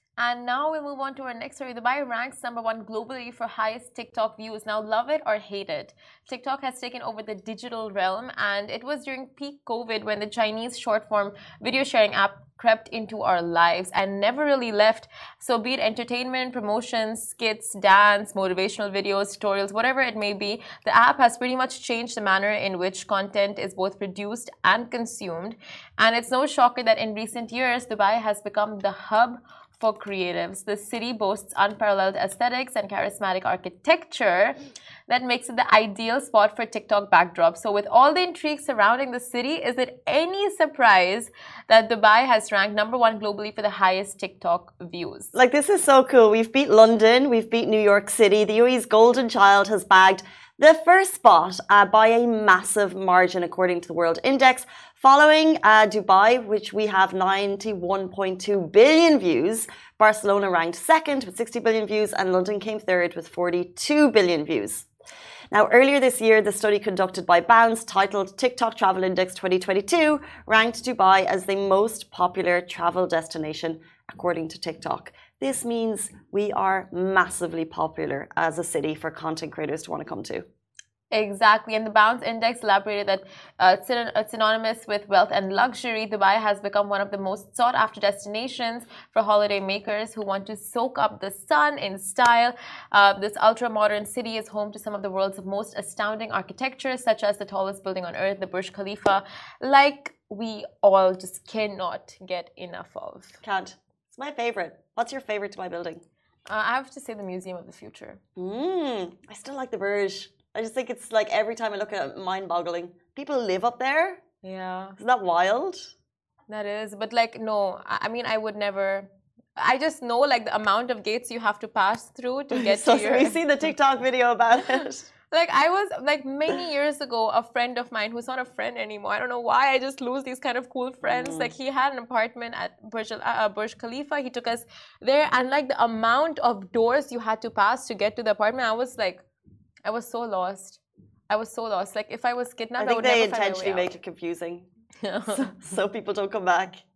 And now we move on to our next story. Dubai ranks number one globally for highest TikTok views. Now, love it or hate it, TikTok has taken over the digital realm, and it was during peak COVID when the Chinese short form video sharing app crept into our lives and never really left. So, be it entertainment, promotions, skits, dance, motivational videos, tutorials, whatever it may be, the app has pretty much changed the manner in which content is both produced and consumed. And it's no shocker that in recent years, Dubai has become the hub for creatives. The city boasts unparalleled aesthetics and charismatic architecture that makes it the ideal spot for TikTok backdrop. So, with all the intrigue surrounding the city, is it any surprise that Dubai has ranked number one globally for the highest TikTok views? Like, this is so cool. We've beat London, we've beat New York City. The UAE's golden child has bagged the first spot uh, by a massive margin, according to the World Index, following uh, Dubai, which we have 91.2 billion views. Barcelona ranked second with 60 billion views, and London came third with 42 billion views. Now, earlier this year, the study conducted by Bounce, titled TikTok Travel Index 2022, ranked Dubai as the most popular travel destination according to TikTok. This means we are massively popular as a city for content creators to want to come to. Exactly, and the Bounce Index elaborated that uh, it's synonymous with wealth and luxury. Dubai has become one of the most sought after destinations for holiday makers who want to soak up the sun in style. Uh, this ultra modern city is home to some of the world's most astounding architecture, such as the tallest building on earth, the Burj Khalifa, like we all just cannot get enough of. Can't. It's my favorite. What's your favorite Dubai building? Uh, I have to say the Museum of the Future. Mm, I still like the Burj. I just think it's like every time I look at it, mind boggling. People live up there. Yeah. Isn't that wild? That is. But like, no, I mean, I would never. I just know like the amount of gates you have to pass through to get so to your. we see the TikTok video about it. Like I was like many years ago, a friend of mine who's not a friend anymore. I don't know why. I just lose these kind of cool friends. Mm. Like he had an apartment at Burj, uh, Burj Khalifa. He took us there, and like the amount of doors you had to pass to get to the apartment, I was like, I was so lost. I was so lost. Like if I was kidnapped, I think I they intentionally make it confusing, so, so people don't come back.